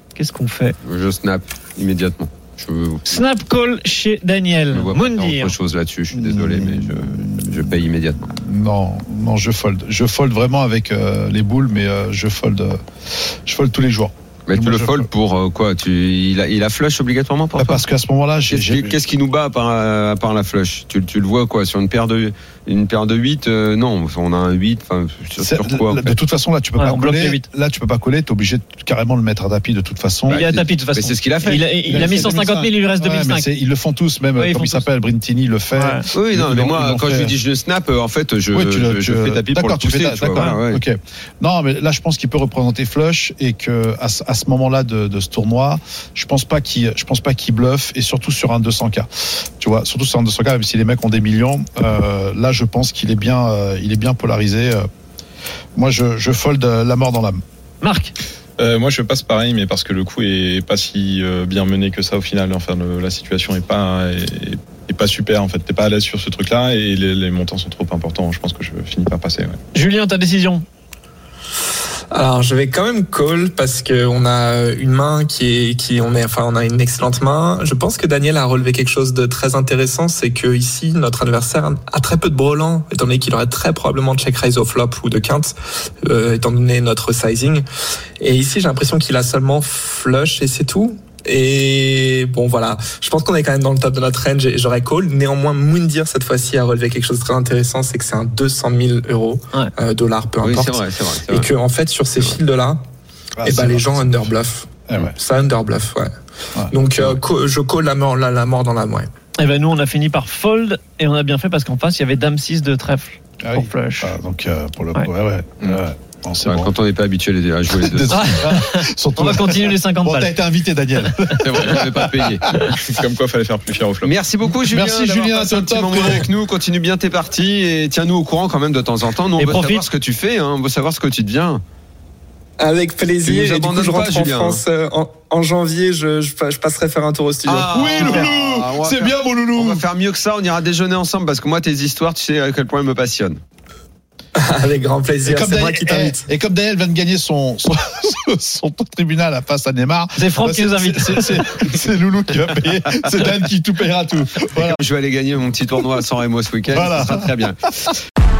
Qu'est-ce qu'on fait Je snap immédiatement. Je veux Snap call chez je Daniel. me vois pas faire Moundir. autre chose là-dessus. Je suis désolé, mais je, je paye immédiatement. Non, non, je fold. Je fold vraiment avec euh, les boules, mais euh, je fold. euh, je fold tous les jours. Mais tu Moi, le je- fold pour euh, quoi tu, il, a, il a flush obligatoirement pour Ah, toi Parce qu'à ce moment-là, j'ai- Qu'est-ce j'ai- qui, qu'est-ce qui nous bat à part, euh, à part la flush tu, tu le vois quoi Sur une paire de, une paire de 8 euh, Non, on a un 8. enfin, Sur, c'est- sur quoi en de fait toute façon, là, tu peux Ouais, pas on bloque les coller. huit. Là, tu peux pas coller. T'es obligé de, carrément de le mettre à tapis de toute façon. Il est à tapis de toute Bah, Mais façon. c'est ce qu'il a fait. Bah, Il a, il a mis 150 000, il lui reste Ouais, mais 2005. c'est- ils le font tous, même Ouais, ils comme font il tous. s'appelle Brintini le fait. Ouais. Oui, non, Ils mais l'ont- moi, ils l'ont quand fait. je lui dis je le snap, euh, en fait, je, Oui, tu le- je- je tu- fais tapis pour le D'accord, tu pousser. fais ta- tu vois, d'accord. voilà, ouais. Ok. Non, mais là, je pense qu'il peut représenter flush et que à, ce- à ce moment-là de, de ce tournoi, je pense pas qu'il, je pense pas qu'il bluffe et surtout sur un 200K. Tu vois, surtout sur un 200K, même si les mecs ont des millions, euh, là, je pense qu'il est bien, euh, il est bien polarisé. euh. Moi, je, je fold euh, la mort dans l'âme. Marc, Euh, moi, je passe pareil, mais parce que le coup est pas si euh, bien mené que ça au final. Enfin, le- la situation est pas est, est pas super. En fait, t'es pas à l'aise sur ce truc-là et les, les montants sont trop importants. Je pense que je finis par passer. ouais. Julien, ta décision Alors je vais quand même call parce que on a une main qui est qui on est enfin on a une excellente main. Je pense que Daniel a relevé quelque chose de très intéressant, c'est que ici notre adversaire a très peu de brelans étant donné qu'il aurait très probablement check raise au flop ou de quinte euh, étant donné notre sizing. Et ici j'ai l'impression qu'il a seulement flush et c'est tout. Et bon voilà, je pense qu'on est quand même dans le top de notre range et j'aurais call. Néanmoins, Moundir cette fois-ci a relevé quelque chose de très intéressant, c'est que c'est un 200 000 euros, Ouais. euh, dollars, peu Oui, importe c'est vrai, c'est vrai. c'est et vrai. que en fait sur ces fils de là Ah, eh ben, les gens underbluff Eh ouais. ça underbluff ouais, Ouais. donc euh, co- je colle la mort la, la mort dans la main Eh ben nous, on a fini par fold et on a bien fait parce qu'en face, il y avait Dame 6 de trèfle Ah pour oui. flush. Ah, donc euh, pour le Ouais. coup, ouais, ouais. Mm. ouais. Non, c'est Ouais, bon. Quand on n'est pas habitué les- à jouer les deux, Ah, Surtout- on va continuer les 50 Bon, t'as balles. été invité, Daniel. c'est vrai, on n'est pas payé. Comme quoi, fallait faire plus fier au flop. Merci beaucoup, Julien. Merci, d'avoir Julien, passé à un toi, petit moment Bruno. avec nous. Continue bien tes parties et tiens-nous au courant quand même de temps en temps. Nous, on Et veut profite. savoir ce que tu fais, hein, on veut savoir ce que tu deviens. avec plaisir Tu nous et du coup abandonnes je rentre pas, en Julien, hein France euh, en, en janvier je, je, pa- je passerai faire un tour au studio oui, on va- loulou on va C'est faire- bien, mon On va loulou faire mieux que ça, on ira déjeuner ensemble parce que moi, tes histoires, tu sais à quel point elles me passionnent. avec grand Et plaisir comme, c'est moi Daniel, qui t'invite eh, et comme Daniel vient de gagner son, son, son tribunal à face à Neymar, C'est Franck bah, qui nous invite. c'est- c'est- c'est Loulou qui va payer, c'est Dan qui tout payera tout. Voilà. Je vais aller gagner mon petit tournoi à San Remo ce week-end, Voilà. ça sera très bien.